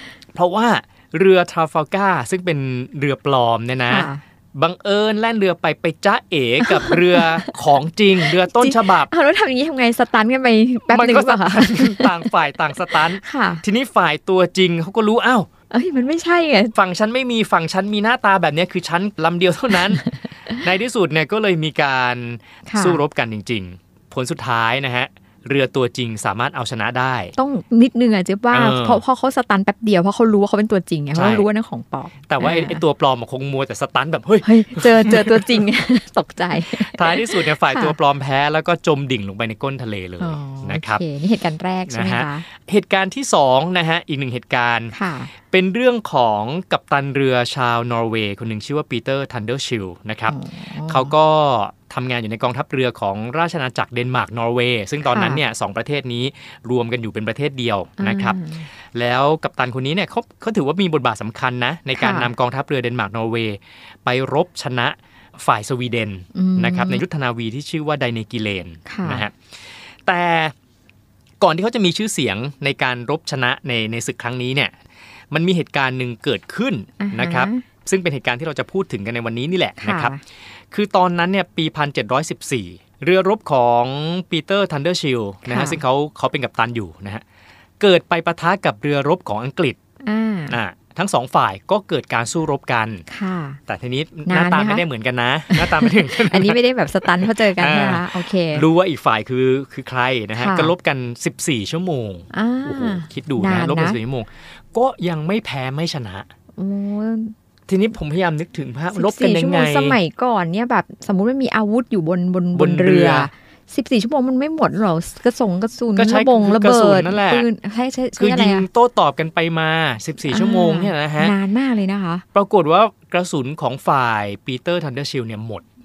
เพราะว่าเรือทราฟาการ์ซึ่งเป็นเรือปลอมเนี่ยนะ ค่ะ บังเอิญแล่นเรือไปไปจ้าเอ๋กับเรือของจริง เรือต้นฉบับ เอาแล้วทำอย่างนี้ทำไงสตันกันไปแป๊บ มั หนึ่ง ก็ หรือเปล่า ส คะ ตันต่างฝ่ายต่างสตัน ค่ะ ทีนี้ฝ่ายตัวจริงเขาก็รู้อ้าว เอ้ยมันไม่ใช่ไง ฝั่งฉันไม่มีฝั่งฉันมีหน้าตาแบบเนี้ยคือฉันลำเดียวเท่า นั้น ในที่สุดเนี่ยก็เลยมีการ ค่ะ สู้รบกันจริง ๆ ผลสุดท้ายนะฮะ เรือตัวจริงสามารถเอาชนะได้ ต้องนิดนึงอ่ะเจ๊ว่า เออ เพราะเพราะเขาสตันแป๊บเดียวเพราะเขารู้ว่าเขาเป็นตัวจริงไง ใช่ เขารู้ว่านั่นของปลอม แต่ว่าไอ้ไอ้ตัวปลอมมันคงมัวแต่สตันแบบเฮ้ย เฮ้ยเจอเจอตัวจริง ตกใจ ท้ายที่สุดเนี่ยฝ่าย ค่ะ ตัวปลอมแพ้แล้วก็จมดิ่งลงไปในก้นทะเลเลย อ๋อ นะครับ โอเคนี่เหตุการณ์แรกใช่ไหม นะฮะ คะ เหตุการณ์ที่สองนะฮะอีกหนึ่งเหตุการณ์ ค่ะ เป็นเรื่องของกัปตันเรือชาวนอร์เวย์คนหนึ่งชื่อว่าปีเตอร์ทันเดอร์ชิลนะครับ อ๋อ เขาก็ทำงานอยู่ในกองทัพเรือของราชอาณาจักรเดนมาร์กนอร์เวย์ซึ่งตอนนั้น ค่ะ เนี่ยสองประเทศนี้รวมกันอยู่เป็นประเทศเดียวนะครับ อ่า แล้วกัปตันคนนี้เนี่ยเขาเขาถือว่ามีบทบาทสำคัญนะ ในการนำ ค่ะ กองทัพเรือเดนมาร์กนอร์เวย์ไปรบชนะฝ่ายสวีเดน อืม นะครับในยุทธนาวีที่ชื่อว่าไดเนกิเลน ค่ะ นะฮะแต่ก่อนที่เขาจะมีชื่อเสียงในการรบชนะในในศึกครั้งนี้เนี่ยมันมีเหตุการณ์หนึ่งเกิดขึ้น อ่าฮ นะครับซึ่งเป็นเหตุการณ์ที่เราจะพูดถึงกันในวันนี้นี่แหละ ค่ะ นะครับ คือตอนนั้นเนี่ยปี 1714 เรือรบของปีเตอร์ทันเดอร์ชิลนะฮะ ค่ะ ซึ่งเขาเขาเป็นกัปตันอยู่นะฮะเกิดไปปะทะกับเรือรบของอังกฤษ อ่า อ่ะทั้งสองฝ่ายก็เกิดการสู้รบกัน ค่ะ แต่ทีนี้ห นาน น้าตา ไหมคะ ไม่ได้เหมือนกันนะ หน้าตาไม่ได้เหมือนกัน อันนี้ นะ ไม่ได้แบบสตันเพราะเจอกัน อ่า นะคะโอเค รู้ว่าอีกฝ่ายคือคือใครนะฮะ ค่ะ ก็ลบกัน 14 ชั่วโมง อ่า โอ้โหคิดดู นา นะ น ลบกัน นะ สิชั่วโมง ก็ยังไม่แพ้ไม่ชนะ โอ้ย ทีนี้ผมพยายามนึกถึงภาพลบกัน 14 ยั ชั่งวโม ไง งสมัยก่อนเนี่ยแบบสมมุติมันมีอาวุธอยู่บนบน บบ น น เรือ เรือ 14 ชั่วโมงมันไม่หมดหรอกระสงกระสุน ก็ใช้ ระบงระ กระ เบิ สุน ด นั่นแหละ ปืนใช่ใช่ใช่ คือ อะไร ยิง อะ โต้ตอบกันไปมา 14 ชั่วโมงเนี่ยนะฮะ นานมากเลยนะคะ ปรากฏว่ากระสุนของฝ่ายปีเตอร์ทันเดอร์ชิลเนี่ยหมด